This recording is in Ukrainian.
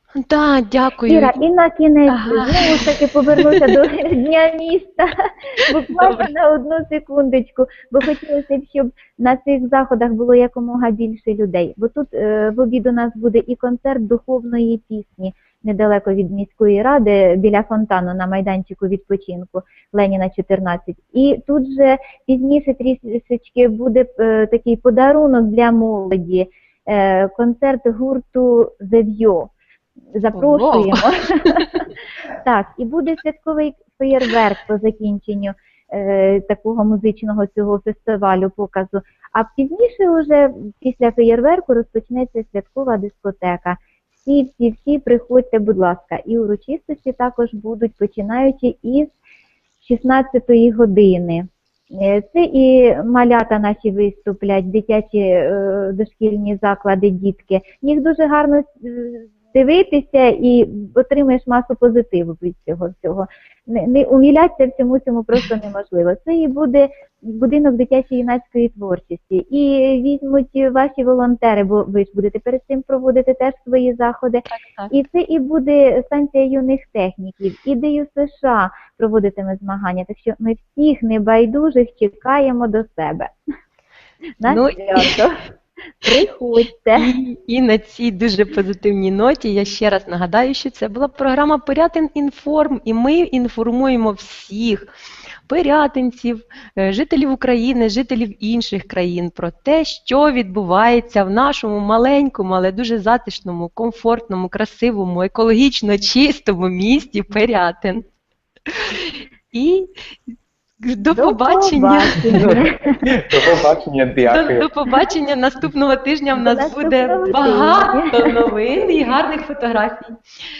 Так, дякую. Іра, і на кінець Ага. знову ж таки повернуся до Дня міста. Буквально Добре. на одну секундочку, бо хотілося б, щоб на цих заходах було якомога більше людей. Бо тут е, в обід у нас буде і концерт духовної пісні недалеко від міської ради біля фонтану на майданчику відпочинку Леніна 14. І тут же пізніше трішечки буде е, такий подарунок для молоді. Е, концерт гурту The View. Запрошуємо. так, і буде святковий феєрверк по закінченню е, такого музичного цього фестивалю показу. А пізніше, уже після феєрверку, розпочнеться святкова дискотека. Всі, всі, всі приходьте, будь ласка, і урочистості також будуть починаючи із 16-ї години. Е, Це і малята наші виступлять, дитячі е, дошкільні заклади, дітки. Їх дуже гарно е, дивитися і отримаєш масу позитиву від цього всього. Не, не умілятися в цьому цьому просто неможливо. Це і буде будинок дитячої юнацької творчості. І візьмуть ваші волонтери, бо ви ж будете перед цим проводити теж свої заходи. так. І це і буде станція юних техніків, і ДЮ США проводитиме змагання. Так що ми всіх небайдужих чекаємо до себе. На Ну, свято. Приходьте. І, і на цій дуже позитивній ноті я ще раз нагадаю, що це була програма Пирятин Інформ, і ми інформуємо всіх пирятинців, е, жителів України, жителів інших країн про те, що відбувається в нашому маленькому, але дуже затишному, комфортному, красивому, екологічно чистому місті Пирятин. І до побачення. побачення. До побачення, дякую. до побачення наступного тижня. В нас буде багато новин і гарних фотографій.